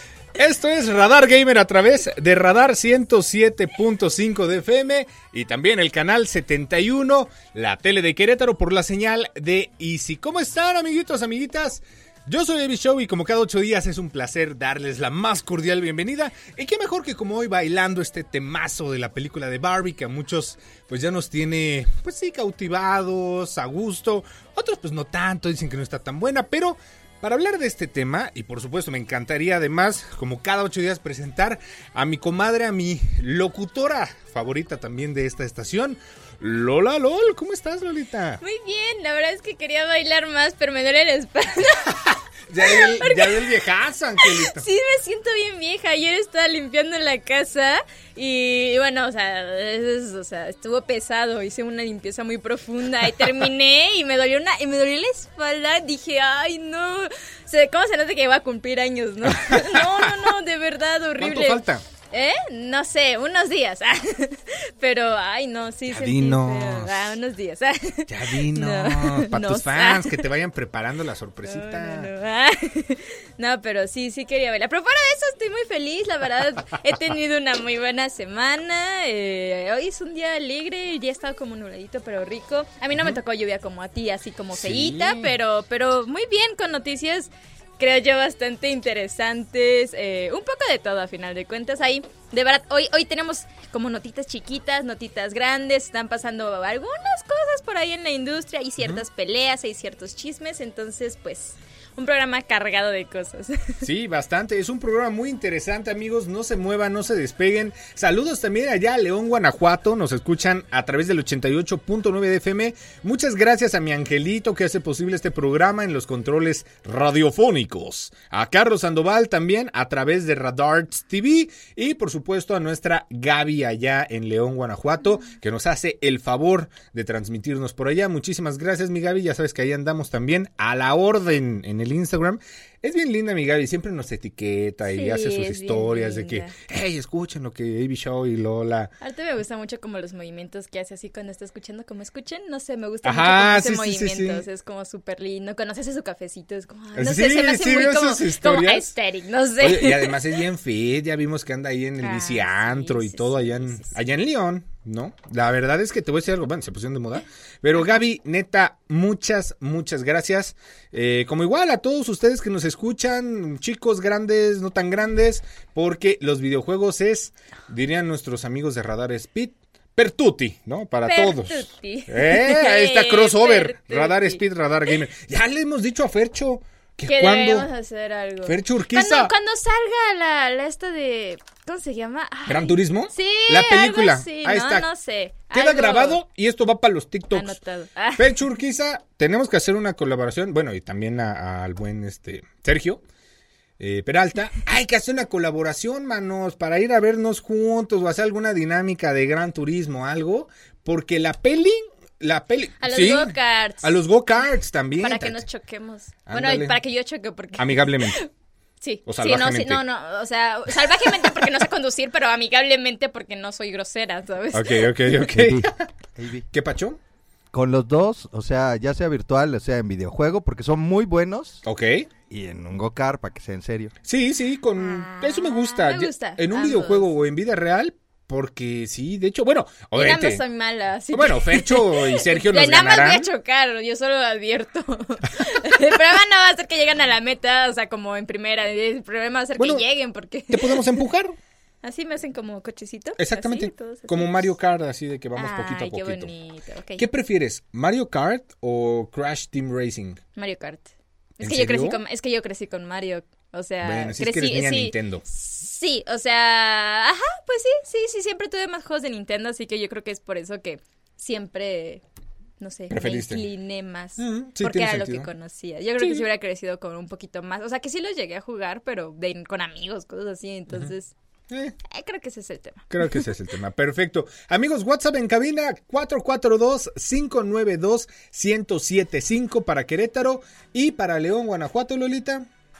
Esto es Radar Gamer a través de Radar 107.5 de FM y también el canal 71, la tele de Querétaro por la señal de Easy. ¿Cómo están, amiguitos, amiguitas? Yo soy Evi Show y como cada ocho días es un placer darles la más cordial bienvenida. Y qué mejor que como hoy bailando este temazo de la película de Barbie que a muchos pues ya nos tiene pues sí cautivados, a gusto. Otros pues no tanto, dicen que no está tan buena, pero para hablar de este tema, y por supuesto me encantaría además, como cada ocho días, presentar a mi comadre, a mi locutora favorita también de esta estación, Lola LOL. ¿Cómo estás, Lolita? Muy bien, la verdad es que quería bailar más, pero me duele la espalda. Ya del, ya del viejazo, Angelito. Sí, me siento bien vieja. Ayer estaba limpiando la casa y bueno, o sea, es- o sea, estuvo pesado. Hice una limpieza muy profunda y terminé y me dolió una y me dolió la espalda. Dije, ay, no. O sea, ¿cómo se nota que iba a cumplir años, no? No, no, no, de verdad, horrible. ¿Cuánto falta? ¿Eh? No sé, unos días. Pero, ay, no, sí. Ya dinos. Ah, unos días. Ya vino, No, para no tus fans, que te vayan preparando la sorpresita. no. Ah, no, pero sí, sí quería bailar. Pero de eso estoy muy feliz, la verdad. He tenido una muy buena semana. eh, hoy es un día alegre, ya he estado como nubladito, pero rico. A mí no me tocó lluvia como a ti, así como Sí. feíta, pero, pero muy bien con noticias. Creo yo bastante interesantes, eh, un poco de todo a final de cuentas ahí. De verdad, hoy, hoy tenemos como notitas chiquitas, notitas grandes, están pasando algunas cosas por ahí en la industria, hay ciertas peleas, hay ciertos chismes, entonces pues un programa cargado de cosas. Sí, bastante. Es un programa muy interesante, amigos. No se muevan, no se despeguen. Saludos también allá a León, Guanajuato. Nos escuchan a través del 88.9 de FM. Muchas gracias a mi angelito que hace posible este programa en los controles radiofónicos. A Carlos Sandoval también a través de Radarts TV. Y por supuesto a nuestra Gaby allá en León, Guanajuato, que nos hace el favor de transmitirnos por allá. Muchísimas gracias, mi Gaby. Ya sabes que ahí andamos también a la orden en el Instagram. Es bien linda mi Gaby, siempre nos etiqueta y Sí, hace sus historias de que, hey, escuchen lo que Avi Show y Lola. Ahorita me gusta mucho como los movimientos que hace así cuando está escuchando, como escuchen, no sé, me gusta Ajá, mucho como sí, ese sí, movimiento, es como súper lindo, cuando hace su cafecito, es como, ay, no sé, se me hace muy como, como aesthetic, no sé. Oye, y además es bien fit, ya vimos que anda ahí en el Ah, biciantro y todo allá en, allá en León, ¿no? La verdad es que te voy a decir algo, bueno, se pusieron de moda, pero Gaby, neta, muchas, muchas gracias. Eh, como igual a todos ustedes que nos escuchan, chicos grandes, no tan grandes, porque los videojuegos es, dirían nuestros amigos de Radar Speed, Pertuti, ¿no? Para todos. Pertuti. Eh, ahí está crossover. Radar Speed, Radar Gamer. Ya le hemos dicho a Fercho que que cuando deberíamos hacer algo. Fercho Urquiza. Cuando, cuando salga la, la esta de, ¿cómo se llama? Ay, ¿Gran Turismo? Sí, La algo película. así, Ahí ¿no? está. No sé. Queda algo grabado y esto va para los TikToks. Anotado. Ah. Fercho Urquiza, tenemos que hacer una colaboración. Bueno, y también a- al buen este Sergio eh, Peralta. Hay que hacer una colaboración, manos, para ir a vernos juntos o hacer alguna dinámica de Gran Turismo, algo. Porque la peli. La peli. A los sí, go-karts. A los go-karts también. Para que nos choquemos. Ándale. Bueno, para que yo choque, porque... Amigablemente. Sí, O sí, no, sí, salvajemente. no, no, o sea, salvajemente porque no sé conducir, pero amigablemente porque no soy grosera, ¿sabes? Ok, ok, ok. ¿Qué pacho? Con los dos, o sea, ya sea virtual o sea en videojuego, porque son muy buenos. Ok. Y en un go-kart, para que sea en serio. Sí, sí, con Ah, eso me gusta. me Ya- gusta, En un ambos. videojuego o en vida real, porque sí, de hecho, bueno, obviamente. soy mala, así Bueno, Fercho y Sergio nos nada más voy a ganarán. chocar, yo solo lo advierto. el problema no va a ser que lleguen a la meta, o sea, como en primera, el problema va a ser Bueno, que lleguen, porque Te podemos empujar. así me hacen como cochecito. Exactamente. así. Como Mario Kart, así de que vamos Ay, poquito a qué poquito. bonito, ok. ¿Qué prefieres, Mario Kart o Crash Team Racing? Mario Kart. Es ¿En que yo crecí con es que yo crecí con Mario. O sea, Bueno, si es que eres niña sí, Nintendo. Sí, o sea, ajá, pues sí, sí, sí, siempre tuve más juegos de Nintendo, así que yo creo que es por eso que siempre, no sé, Preferiste. me incliné más. Sí, porque era lo que conocía. Yo creo que si hubiera crecido con un poquito más. O sea, que sí los llegué a jugar, pero de- con amigos, cosas así. Entonces, Eh, eh, creo que ese es el tema. Creo que ese es el tema. Perfecto. Amigos, WhatsApp en cabina 442-592-1075 para Querétaro y para León, Guanajuato, Lolita.